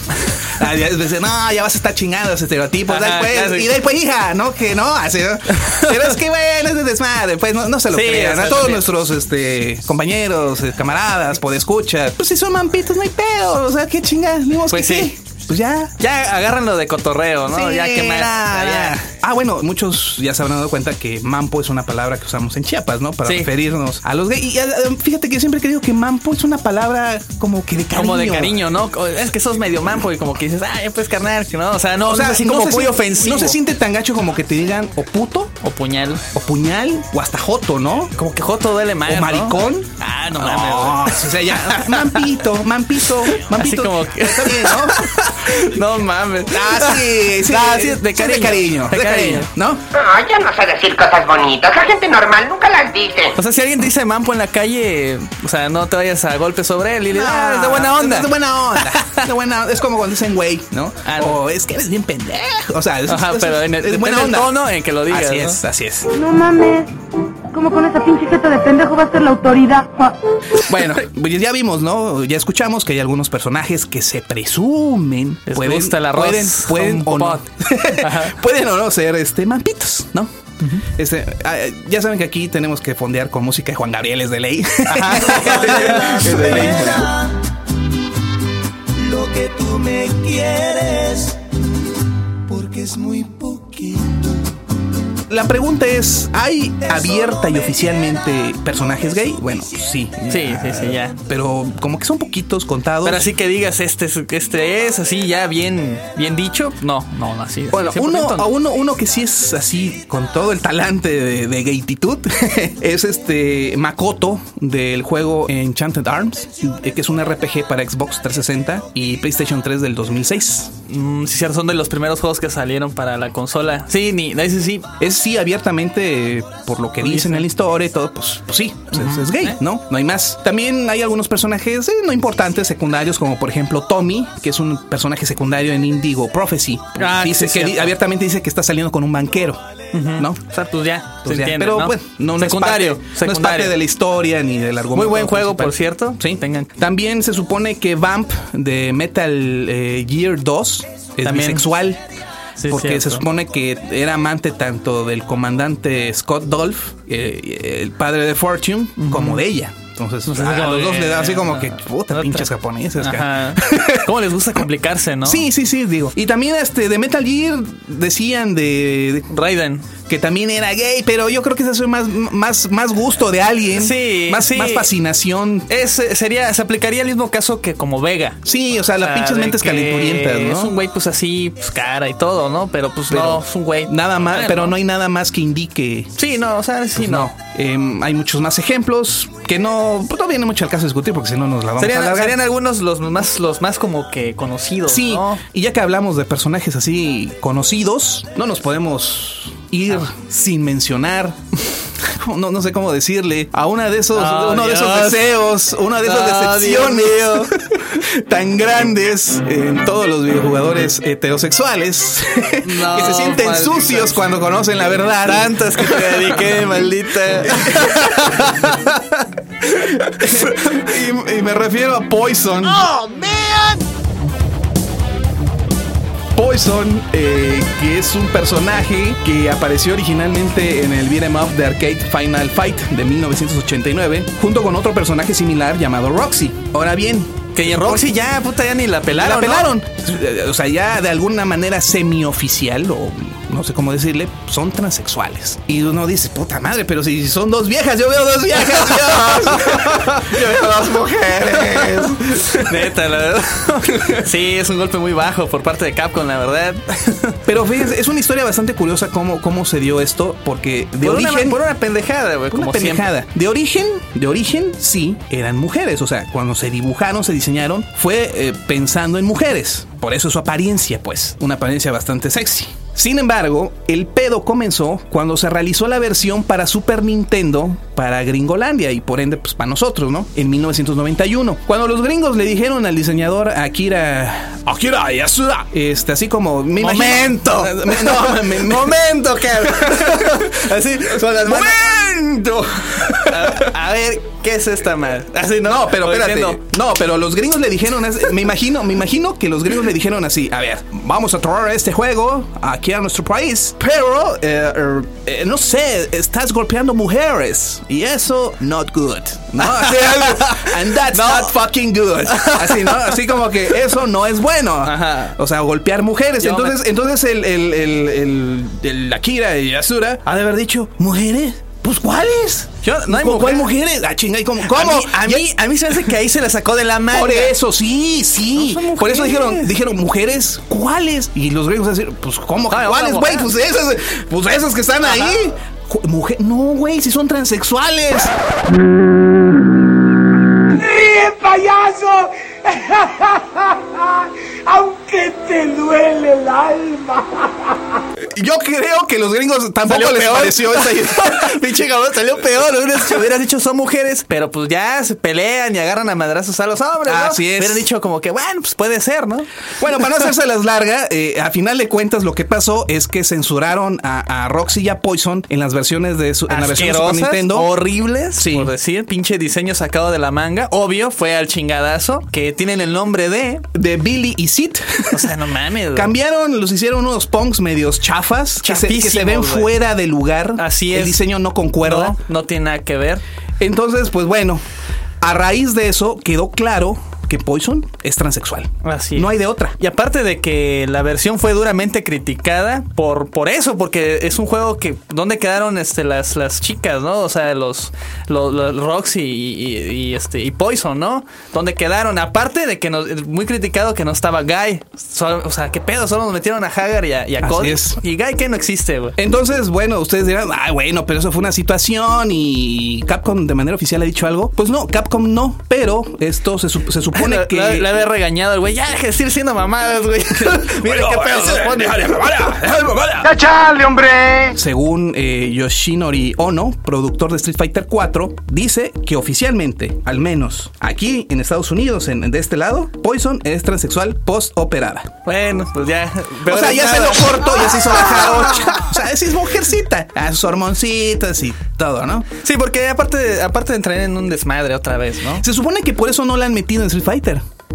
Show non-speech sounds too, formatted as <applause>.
Ah, ya, dice, no, ya vas a estar chingando ese estereotipo. Ajá, después, claro. Y después, hija, no, que no, así, ¿no? Pero es que bueno, es de desmadre, pues no, no se lo Sí, crean. sea, a todos sí. nuestros este, compañeros, eh, camaradas, podescuchas. Pues si son mampitos, no hay pedo. O sea, qué chingas, ni Pues que sí. qué. Pues ya. Ya agárrenlo de cotorreo, ¿no? Sí, ya que más. nada, ya. Ah, bueno, muchos ya se habrán dado cuenta que mampo es una palabra que usamos en Chiapas, ¿no? Para Sí. referirnos a los gays. Y ah, ah, fíjate que yo siempre he creído que mampo es una palabra como que de cariño. Como de cariño, ¿no? Es que sos medio mampo y como que dices, ah, pues carnal, no. O sea, no, O sea, no es así no como muy ofensivo. No se siente tan gacho como que te digan o puto, O puñal. o puñal, o hasta joto, ¿no? Como que joto duele más. O ¿no? Ah, no No, mames. o sea, ya, mampito, mampito, mampito. Así como que- Está bien, ¿no? <laughs> No mames. Ah, sí, sí. Ah, sí, de Sí, de cariño. cariño, De cariño. ¿no? Ay, yo no sé decir cosas bonitas. La gente normal nunca las dice. O sea, si alguien dice mampo en la calle, o sea, no te vayas a golpe sobre él y le dices, ah, es de buena onda. Es de buena onda. de buena onda. Es como cuando dicen güey, ¿no? Ah, o es que eres bien pendejo. O sea, es, Ajá, es- pero en el, es buena onda. del tono en que lo digas. así ¿no? es, así es. No mames. ¿Cómo con esa pinche jeta de pendejo va a ser la autoridad? Bueno, ya vimos, ¿no? Ya escuchamos que hay algunos personajes que se presumen Les pueden, gusta el arroz pueden, pueden o no, <laughs> pueden o no ser este mampitos, ¿no? Este, ah, ya saben que aquí tenemos que fondear con música de Juan Gabriel es de ley. <laughs> Es de ley. lo que tú me quieres, porque es muy. La pregunta es, ¿hay abierta y oficialmente personajes gay? Bueno, sí. Sí, sí, sí, ya. Pero como que son poquitos contados. Pero así que digas, este es, este es así ya bien, bien dicho, no, no, así. Bueno, 100% uno, no. a uno, uno que sí es así con todo el talante de, de gaytitud <laughs> es este Makoto del juego Enchanted Arms, eh, que es un RPG para Xbox 360 y PlayStation 3 del 2006. Mm, sí, cierto, son de los primeros juegos que salieron para la consola. Sí, ni, ese sí. Es sí abiertamente, eh, por lo que dicen en la historia y todo, pues, pues sí, pues, es, es gay, ¿no? No hay más. También hay algunos personajes eh, no importantes, secundarios, como por ejemplo Tommy, que es un personaje secundario en Indigo Prophecy. Ah, dice sí, que di- abiertamente dice que está saliendo con un banquero, ¿no? O sea, pues ya, Pues se ya, entiende, pero ¿no? bueno, no, no secundario, es parte, no es parte de la historia ni del argumento. Muy buen juego, principal. por cierto. Sí. Tengan. También se supone que Vamp de Metal eh, Gear 2 es También. bisexual. Sí, porque cierto. se supone que era amante tanto del comandante Scott Dolph, eh, el padre de Fortune, como de ella. Entonces, Entonces, a los dos le da así como que, puta, Otra. pinches japoneses. <laughs> ¿Cómo les gusta complicarse, no? Sí, sí, sí, digo. Y también este de Metal Gear decían de, de- Raiden. Que también era gay, pero yo creo que eso es más, más, más gusto de alguien. Sí, más, sí. más fascinación. Es, sería, se aplicaría el mismo caso que como Vega. Sí, o sea, las pinches mentes calenturientas, ¿no? Es un güey, pues así, pues cara y todo, ¿no? Pero pues Pero no, es un güey. Nada más, Bueno. pero no hay nada más que indique. Sí, no, o sea, sí, Pues no. Em, hay muchos más ejemplos que no, pues no viene mucho al caso de discutir porque si no nos la vamos a Serían, alargar. serían algunos los más, los más como que conocidos. Sí, ¿no? y ya que hablamos de personajes así conocidos, no nos podemos ir Ah. sin mencionar. <laughs> No, no sé cómo decirle a una de esos, Oh, uno de esos deseos, una de esas Oh, decepciones <laughs> tan grandes en todos los videojugadores heterosexuales No, <laughs> que se sienten maldita sucios cuando conocen la verdad. Tantas que te dediqué, maldita. y, y me refiero a Poison. Oh, man! Poison, eh, que es un personaje que apareció originalmente en el beat'em up de arcade Final Fight de 1989, junto con otro personaje similar llamado Roxy. Ahora bien, Que Roxy ya, puta, ya ni la pelaron. la ¿no? pelaron. O sea, ya de alguna manera semioficial o no sé cómo decirle, son transexuales. Y uno dice, puta madre, pero si son dos viejas, yo veo dos viejas, Dios. <laughs> yo veo dos mujeres. <laughs> Neta, la verdad. Sí, es un golpe muy bajo por parte de Capcom, la verdad. Pero fíjense, es una historia bastante curiosa cómo, cómo se dio esto, porque de por origen... Una, por una pendejada, güey, como pendejada. De origen, de origen, sí, eran mujeres. O sea, cuando se dibujaron, se diseñaron, fue eh, pensando en mujeres. Por eso su apariencia, pues, una apariencia bastante sexy. Sin embargo, el pedo comenzó cuando se realizó la versión para Super Nintendo para Gringolandia y por ende pues para nosotros, ¿no? En 1991. Cuando los gringos le dijeron al diseñador Akira Akira Yasuda, este así como me imagino- Momento. <laughs> no, me- me- <laughs> Momento, cabrón. <laughs> Así, con las manos. momento. A ver, ¿qué es esta madre? Así, ¿no? No, pero O espérate. diciendo, No, pero los gringos le dijeron, me imagino, me imagino que los gringos le dijeron así, a ver, vamos a traer este juego aquí a nuestro país, pero eh, er, eh, no sé, estás golpeando mujeres y eso not good, ¿no? Así, <laughs> And that's not fucking good. Así, ¿no? Así como que eso no es bueno. Ajá. O sea, golpear mujeres. Yo entonces, entonces el, el, el, el, el Akira y Yasura ha de haber dicho, ¿mujeres? Pues ¿cuáles? Yo- no hay ¿Cu- ¿Cuál mujeres. Ah, chinga, ¿y cómo? A ¿Cómo? mí, a, mí, a mí se me hace que ahí se la sacó de la manga. Por eso, sí, sí. No Por eso dijeron, dijeron, mujeres, ¿cuáles? Y los griegos decir, pues, ¿cómo? Ah, ¿Cuáles, güey? mujer. Pues esas, pues esas que están ahí. Mujer, no, güey, si son transexuales. ¡Ríe, payaso! <laughs> Aunque te duele el alma. Yo creo que los gringos tampoco Salió les peor. pareció esa idea. <laughs> Pinche cabrón, salió peor. Hubieras dicho, hubieras dicho son mujeres, pero pues ya se pelean y agarran a madrazos a los hombres. ¿no? Así es. Hubieran dicho como que, bueno, pues puede ser, ¿no? Bueno, para no hacerse las largas, eh, a final de cuentas lo que pasó es que censuraron a, a Roxy y a Poison en las versiones de su, en la versión de Super Nintendo. horribles, Sí. por decir, pinche diseño sacado de la manga. Obvio, fue al chingadazo, que tienen el nombre de... de Billy y Sid. O sea, no mames. Cambiaron, los hicieron unos punks medios chafas que se, que se ven güey. fuera de lugar. Así El es. diseño no concuerda. No, no tiene nada que ver. Entonces, pues bueno, a raíz de eso quedó claro que Poison es transexual. Así es. No hay de otra. Y aparte de que la versión fue duramente criticada por, por eso, porque es un juego que donde quedaron este las, las chicas, ¿no? O sea, los, los, los Roxy y, y- y, este y Poison, ¿no? Donde quedaron, aparte de que nos, muy criticado que no estaba Guy. So- o sea, qué pedo, solo nos metieron a Hagar y a, y a Así Cody. es. Y Guy que no existe, güey. Entonces, bueno, ustedes dirán, ah, bueno, pero eso fue una situación y Capcom de manera oficial ha dicho algo. Pues no, Capcom no, pero esto se, se supone La, que... la- la había regañado el güey. Ya deja de seguir siendo mamadas, güey. <laughs> <laughs> Mira qué pedo. nos pone. ¡Ya chale, hombre! Según eh, Yoshinori Ono, productor de Street Fighter 4, dice que oficialmente, al menos aquí en Estados Unidos, en, de este lado, Poison es transexual post-operada. Bueno, pues ya. O sea, ya se nada. lo corto, ya se hizo la jarocha. <laughs> O sea, es mujercita. A sus hormoncitas y todo, ¿no? Sí, porque aparte de, aparte de entrar en un desmadre otra vez, ¿no? Se supone que por eso no la han metido en Street Fighter. Fighter?